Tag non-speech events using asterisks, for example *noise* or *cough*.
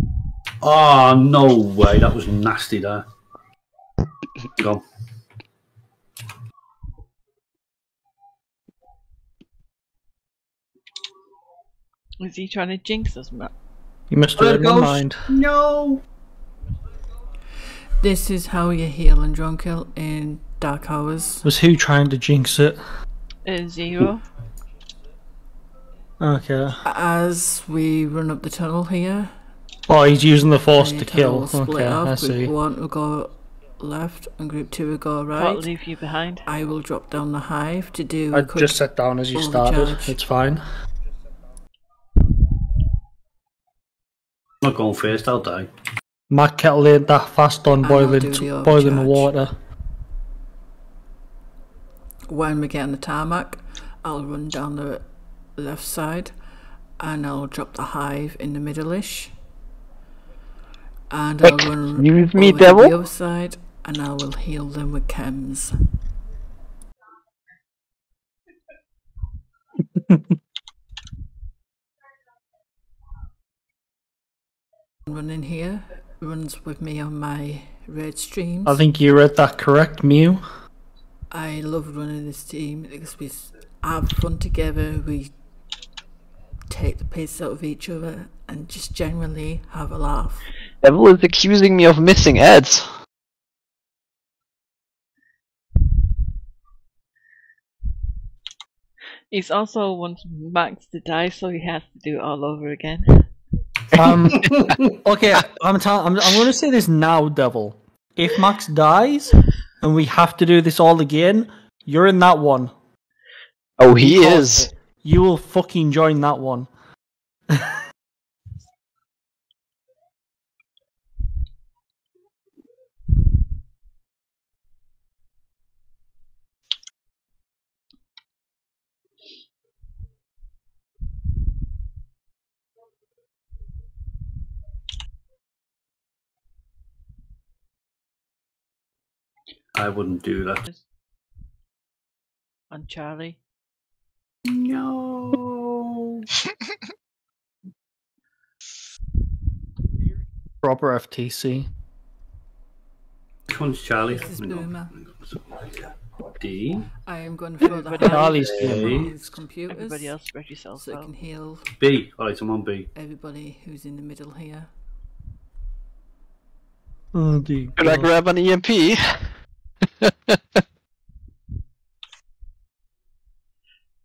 Oh, no way. That was nasty there. Go. Is he trying to jinx us, Matt? You must have oh, read my mind. No. This is how you heal and drone kill in Dark Hours. Was who trying to jinx it? Uh, zero. Okay. As we run up the tunnel here, Oh, he's using the force the to kill. split Okay, up. I Group see. one will go left and group two will go Can't right. leave you behind. I will drop down the hive to do I quick just sat down as you started. overcharge. It's fine. I'm not going first, I'll die. My kettle ain't that fast on boiling the boiling the water. when we get on the tarmac, I'll run down the left side and I'll drop the hive in the middle-ish. And I'll run Excuse me, over to devil? the other side and I will heal them with chems. *laughs* in here runs with me on my red streams. I think you read that correct, Mew. I love running this team because we have fun together. We take the piss out of each other and just generally have a laugh. Devil is accusing me of missing ads. He's also wants Max to die, so he has to do it all over again. Um, *laughs* okay, I'm, tell- I'm I'm going to say this now, Devil. If Max dies and we have to do this all again, you're in that one. Oh, he Because is. You will fucking join that one. *laughs* I wouldn't do that. On Charlie. No. *laughs* Proper FTC. Which one's Charlie? This is Hang on. Boomer. D. I am going to throw the Everybody hive else- his computers Everybody else spread yourself so it out. can heal B. Alright, I'm on B. everybody who's in the middle here. Oh, dear Could I grab an EMP?